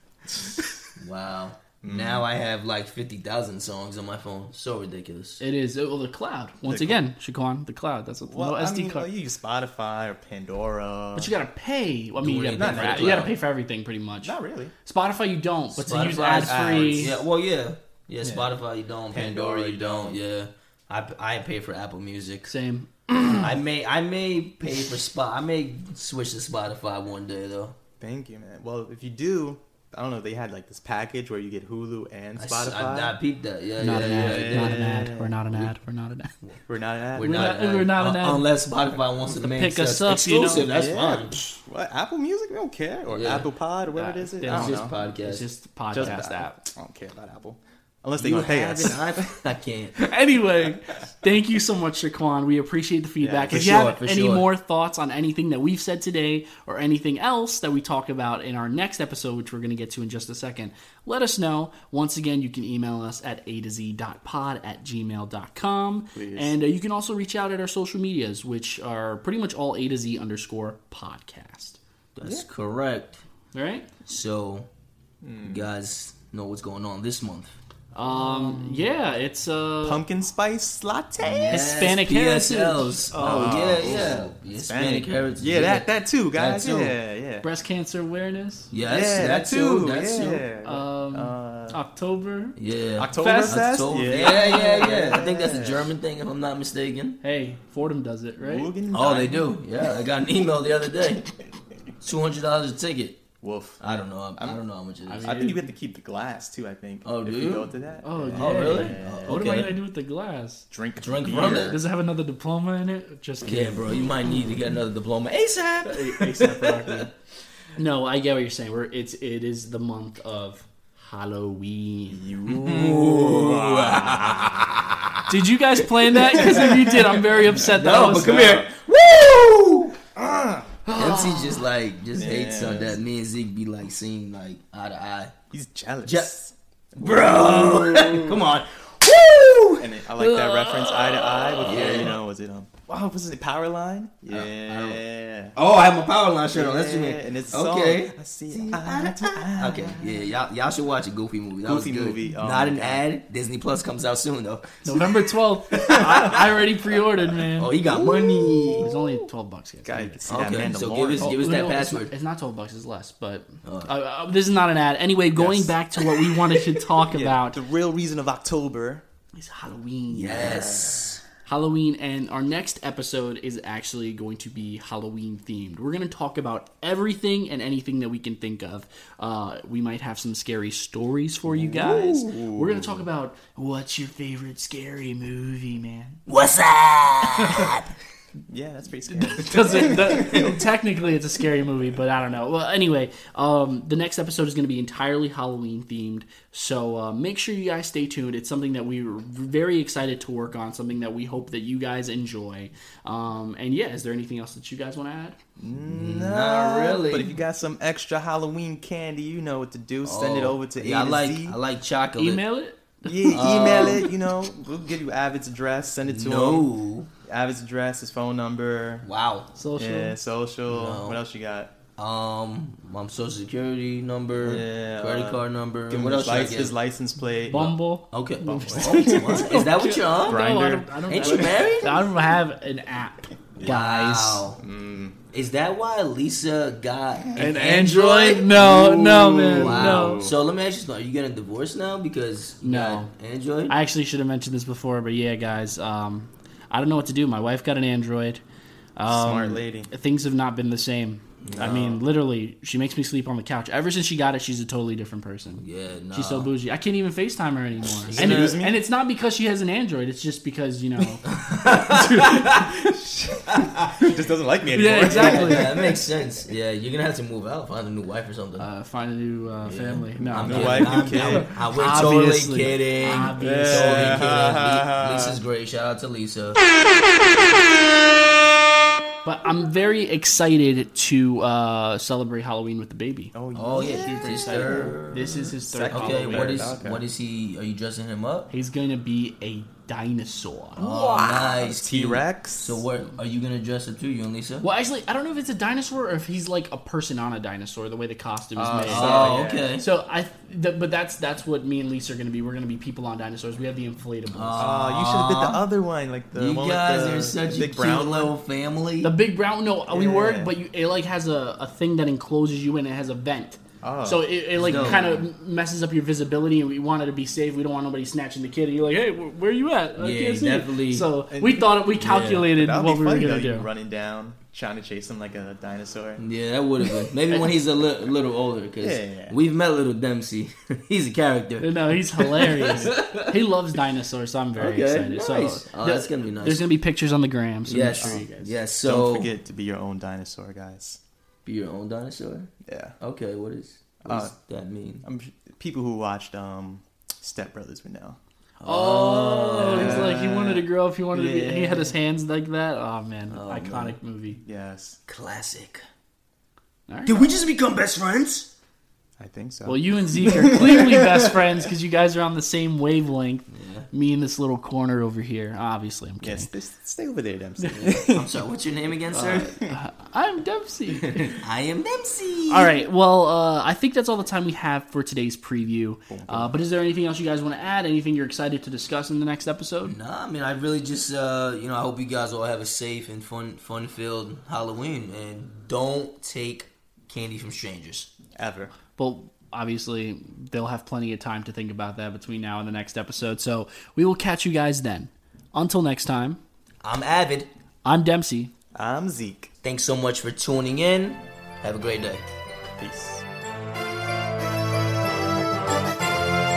Mm-hmm. Wow. Now I have like fifty thousand songs on my phone. So ridiculous. It is oh, the cloud once again, Shaquan. The cloud. That's what Well, no I SD mean, card. well, you use Spotify or Pandora. But you gotta pay. I mean, you gotta pay, anything for, for the you gotta cloud. pay for everything pretty much. Not really. Spotify, you don't, but to use ad Spotify's free. Yeah, well, yeah. yeah, Spotify you don't, Pandora, you don't. Yeah, I, I pay for Apple Music. Same. I may I may pay for spot. I may switch to Spotify one day though. Thank you, man. Well, if you do, I don't know. They had like this package where you get Hulu and I s- Spotify. I, I, peeped that. Yeah, Not yeah, an yeah, ad. yeah. Not an ad. We're not an ad. We're not an ad. We're not at. We're, We're not, not- we're not an uh, ad. unless Spotify wants to make pick us us up, you know? exclusive. That's Yeah. fine. What Apple Music? We don't care. Or Yeah. Apple Pod, or whatever Uh, it is. I yeah, don't It's just know. podcast. It's just podcast app. I don't care about Apple, unless they you gonna pay have us. an iPhone? I can't. Anyway, thank you so much, Shaquan. We appreciate the feedback. for if sure, you have for any sure. more thoughts on anything that we've said today or anything else that we talk about in our next episode, which we're going to get to in just a second, let us know. Once again, you can email us at a to z dot pod at gmail.com. And uh, you can also reach out at our social medias, which are pretty much all a to z underscore podcast. That's correct. All right? So, you guys know what's going on this month. Um, yeah, it's uh, Pumpkin spice latte. Hispanic Yes, heritage. PSLs. Oh, yeah, yeah. Hispanic heritage. Yeah, that that too, guys. too. Yeah, yeah. breast cancer awareness. Yes, yeah, that too. That too. yeah. Um, Uh, October. Yeah. October Fest. Fest. October. Yeah. Yeah, yeah, yeah. I think that's a German thing, if I'm not mistaken. Hey, Fordham does it, right? Mugen Oh, Dai- they do. Yeah, I got an email the other day. Two hundred dollars a ticket. Woof. I don't know. I, I don't know how much it is. I think you have to keep the glass too. I think. Oh, if do you? you? go to that. Oh, yeah. oh, really? What Oh, am I gonna okay. do with the glass? Drink Drink beer. from it. Does it have another diploma in it? Just Yeah, kidding. bro. You might need to get another diploma ASAP. No, I get what you're saying. We're it's it is the month of Halloween. did you guys plan that? Because if you did, I'm very upset. That I No, was- but come here. Woo! MC just like just hates Yeah. something that me and Zeke be like seeing like eye to eye. He's jealous. Je- Bro, come on. Woo! and it, I like that reference, eye to eye. With yeah. you know, was it um? Wow, was it Powerline? Yeah. Oh, I have my power line shirt on. That's yeah, what you mean. and it's a song. okay. I see eye to eye. Okay, yeah, y'all, y'all should watch a Goofy movie. That Goofy was good. movie, oh Not my an God. ad. Disney Plus comes out soon though. November 12th. I, I already pre-ordered, man. Oh, he got money. It's only 12 bucks, guys. God, you can see Okay, that so give us Mandalorian. give us that No, it's not- password. It's not 12 bucks, it's less, but uh, uh, this is not an ad. Anyway, going Yes. back to what we wanted to talk Yeah, about Oh, the real reason of October. is Halloween. Yes. Halloween, and our next episode is actually going to be Halloween themed. We're going to talk about everything and anything that we can think of. Uh, we might have some scary stories for you guys. We're going to talk about what's your favorite scary movie, man. What's up? Yeah, that's pretty scary. Doesn't that- technically it's a scary movie, but I don't know. Well, anyway, um, the next episode is going to be entirely Halloween themed, so uh, make sure you guys stay tuned. It's something that we were very excited to work on, something that we hope that you guys enjoy. Um, and yeah, is there anything else that you guys want to add? Not really. But if you got some extra Halloween candy, you know what to do. Send it Oh, over to yeah, A I to like Z. I like chocolate. Email it. Yeah, email it. You know, we'll give you Avid's address. Send it to him. No. Avid's address, his phone number. Wow. Social. Yeah, social. No. What else you got? Um, my social security number, Yeah, credit uh, card number. Give him What his else should I lic- get? His license plate. Bumble. okay. Oh, what? Is that what you're on? No, I Grindr. don't, I don't, Ain't you married? I don't have an app, guys. Wow. Mm. Is that why Lisa got an, An Android? No, Oh, no, man, Wow. no. So let me ask you something. Are you getting divorced now because you No. got Android? I actually should have mentioned this before, but yeah, guys, um, I don't know what to do. My wife got an Android. Um, Smart lady. Things have not been the same. I mean, literally, she makes me sleep on the couch. Ever since she got it, she's a totally different person. yeah, no. She's so bougie. I can't even FaceTime her anymore. And, it- Excuse me? and it's not because she has an Android. It's just because, you know. Just doesn't like me anymore. yeah, Yeah, exactly. that makes sense. Yeah, you're gonna have to move out, find a new wife or something. Uh, find a new uh, family. No, I'm I'm New kidding. kidding. wife, new I'm, kid. I'm- I'm- we're Obviously. totally kidding. Obviously. Totally kidding. Yeah. Le- Lisa's great. Shout out to Lisa. But I'm very excited to uh, celebrate Halloween with the baby. Oh, Oh yeah, She's sister. This is his third Second. Okay, Halloween. what is Okay. what is he? Are you dressing him up? He's going to be a dinosaur. Oh, nice. T Rex. So what are you gonna dress up too, you and Lisa? Well, actually, I don't know if it's a dinosaur or if he's like a person on a dinosaur. The way the costume is made. Oh, Yeah. okay. So I, th- but that's that's what me and Lisa are gonna be. We're gonna be people on dinosaurs. We have the inflatables. Oh, you should have did the other one, like the you one guys with the are such a big cute brown little family. the big brown. No, we were, Yeah. but you, it like has a, a thing that encloses you and it has a vent. Oh. So it, it like No. kind of messes up your visibility, and we wanted to be safe. We don't want nobody snatching the kid. And you're like, hey, wh- where are you at? I Yeah, can't see you." definitely. So we thought we calculated That would what be we were funny gonna though. You do. running down, trying to chase him like a dinosaur. yeah, that would have been maybe when he's a li- little older because Yeah. we've met little Dempsey. he's a character. No, he's hilarious. he loves dinosaurs, so I'm very Okay, excited. nice. So Oh, th- that's gonna be nice. There's gonna be pictures on the gram. So Yes, make sure you guys. yes. Don't So forget to be your own dinosaur, guys. be your own dinosaur. Yeah, Okay, what is what does Uh, that mean? I'm, people who watched um, Step Brothers would know. Oh, he's like he wanted to grow up. He wanted to be. and He Yeah. had his hands like that. Oh man, iconic movie. Yes, Classic. All right. Did we just become best friends? I think so. Well, you and Zeke are clearly best friends because you guys are on the same wavelength. Me in this little corner over here. Obviously, I'm kidding. yes, this, stay over there, Dempsey. I'm sorry. What's your name again, sir? I'm Dempsey. I am Dempsey. all right. Well, uh, I think that's all the time we have for today's preview. Uh, but is there anything else you guys want to add? Anything you're excited to discuss in the next episode? No, I mean I really just uh, you know I hope you guys all have a safe and fun fun filled Halloween and don't take candy from strangers. Ever. Well, obviously, they'll have plenty of time to think about that between now and the next episode. So we will catch you guys then. Until next time, I'm Avid. I'm Dempsey. I'm Zeke. Thanks so much for tuning in. Have a great day. Peace.